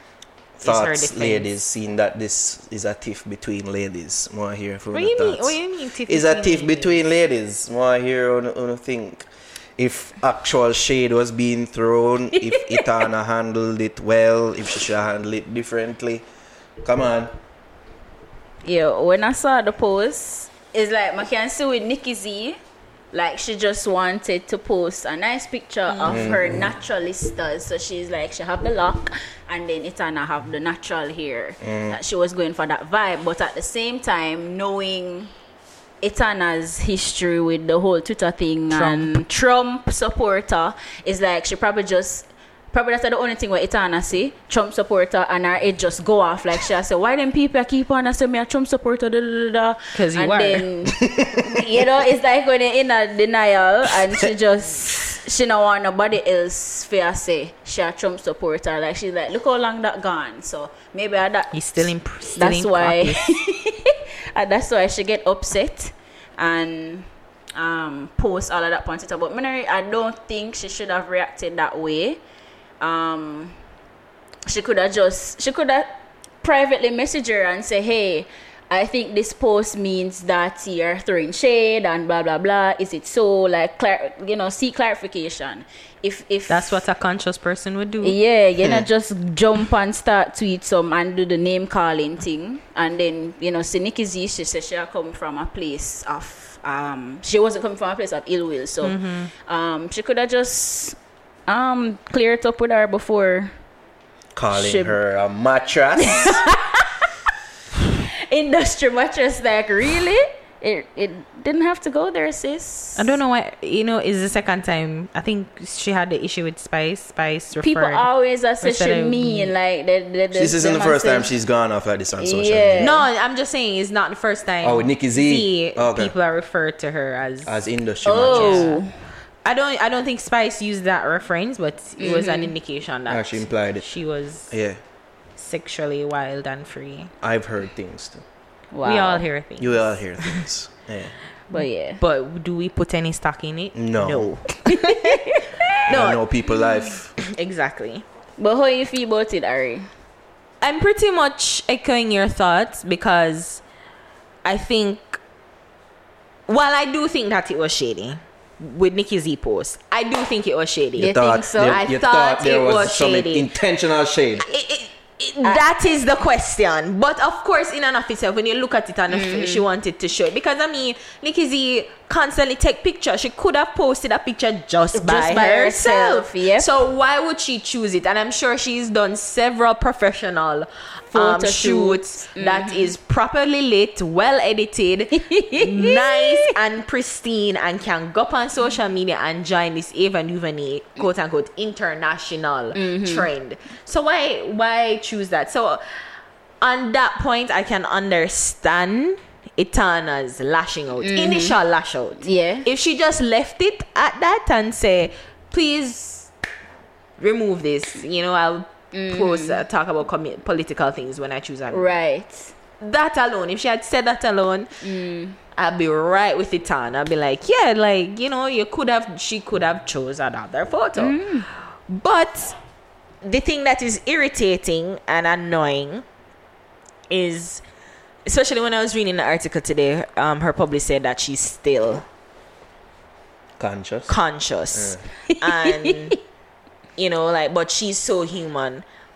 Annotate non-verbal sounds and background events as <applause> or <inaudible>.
is her Mm. thoughts, defense. ladies, seeing that this is a tiff between ladies. More here for What the do you mean? thoughts. What do you mean? tiff Is a between tiff ladies? between ladies. More here on on think. if actual shade was being thrown, <laughs> if Etana handled it well, if she should handle it differently. Come on. Yeah, when I saw the post, it's like I can see with Nikki Z, like she just wanted to post a nice picture of mm. her mm. naturalistas. So she's like she have the lock and then Etana have the natural hair. Mm. That she was going for that vibe, but at the same time knowing Etana's history with the whole Twitter thing and Trump supporter is like she probably just probably that's the only thing where Etana say Trump supporter and her it just go off like she said why them people keep on say me a Trump supporter da, da, da, da. 'Cause you and are. then <laughs> you know it's like when you're in a denial and she just she don't want nobody else fair say she a Trump supporter like she's like look how long that gone so maybe I that He's still in. Still that's in why and <laughs> that's why she get upset and um post all of that on Twitter. But Minari, I don't think she should have reacted that way. Um she could have just she could have privately message her and say, Hey, I think this post means that you're throwing shade and blah blah blah. Is it so? Like, clar- you know, seek clarification. If if That's what a conscious person would do. yeah, you know, just jump and start tweet some and do the name calling thing. And then, you know, see Nikki Z, she said she had come from a place of, um, she wasn't coming from a place of ill will. So um, she could have just um, cleared it up with her before Calling She- her a mattress. <laughs> industry mattress. Like, really? It, it didn't have to go there, sis. I don't know why. You know, is the second time. I think she had the issue with Spice. Spice referred. People always are such Instead a of- Like, they, they, they, this isn't the first time she's gone off like this on social Yeah. media. No, I'm just saying it's not the first time. Oh, with Nikki Z? Okay. People are referred to her as. As industry mattress. I don't. I don't think Spice used that reference, but it was an mm-hmm. indication that she implied it. she was Yeah, sexually wild and free. I've heard things too. Wow. We all hear things. You all hear things. <laughs> Yeah. But yeah. But do we put any stock in it? No. No. <laughs> I know people life. <coughs> Exactly. But how you feel about it, Ari? I'm pretty much echoing your thoughts because I think, while I do think that it was shady with Nikki Z post, I do think it was shady. You think so? There, I thought thought there it was, was some shady. intentional shade. It- it- it- that is the question. But of course, in and of itself, when you look at it and if mm-hmm. she wanted to show it, because I mean, Nikki Z constantly take pictures. She could have posted a picture just, by, by herself. herself, yep. So why would she choose it? And I'm sure she's done several professional um, Photo shoots shoots. that mm-hmm. is properly lit, well edited, <laughs> nice and pristine, and can go up on social media and join this Ava DuVernay quote unquote international mm-hmm. trend. So why why choose that? So on that point, I can understand Etana's lashing out, mm-hmm. initial lash out. Yeah. If she just left it at that and say, please remove this, you know, I'll post uh, talk about commi- political things when I choose a Right. that alone, if she had said that alone, I'd be right with it on. I'd be like, yeah, like, you know, you could have, she could have chose another photo. But the thing that is irritating and annoying is, especially when I was reading the article today, um, her publisher said that she's still Conscious. conscious and <laughs> you know like but she's so human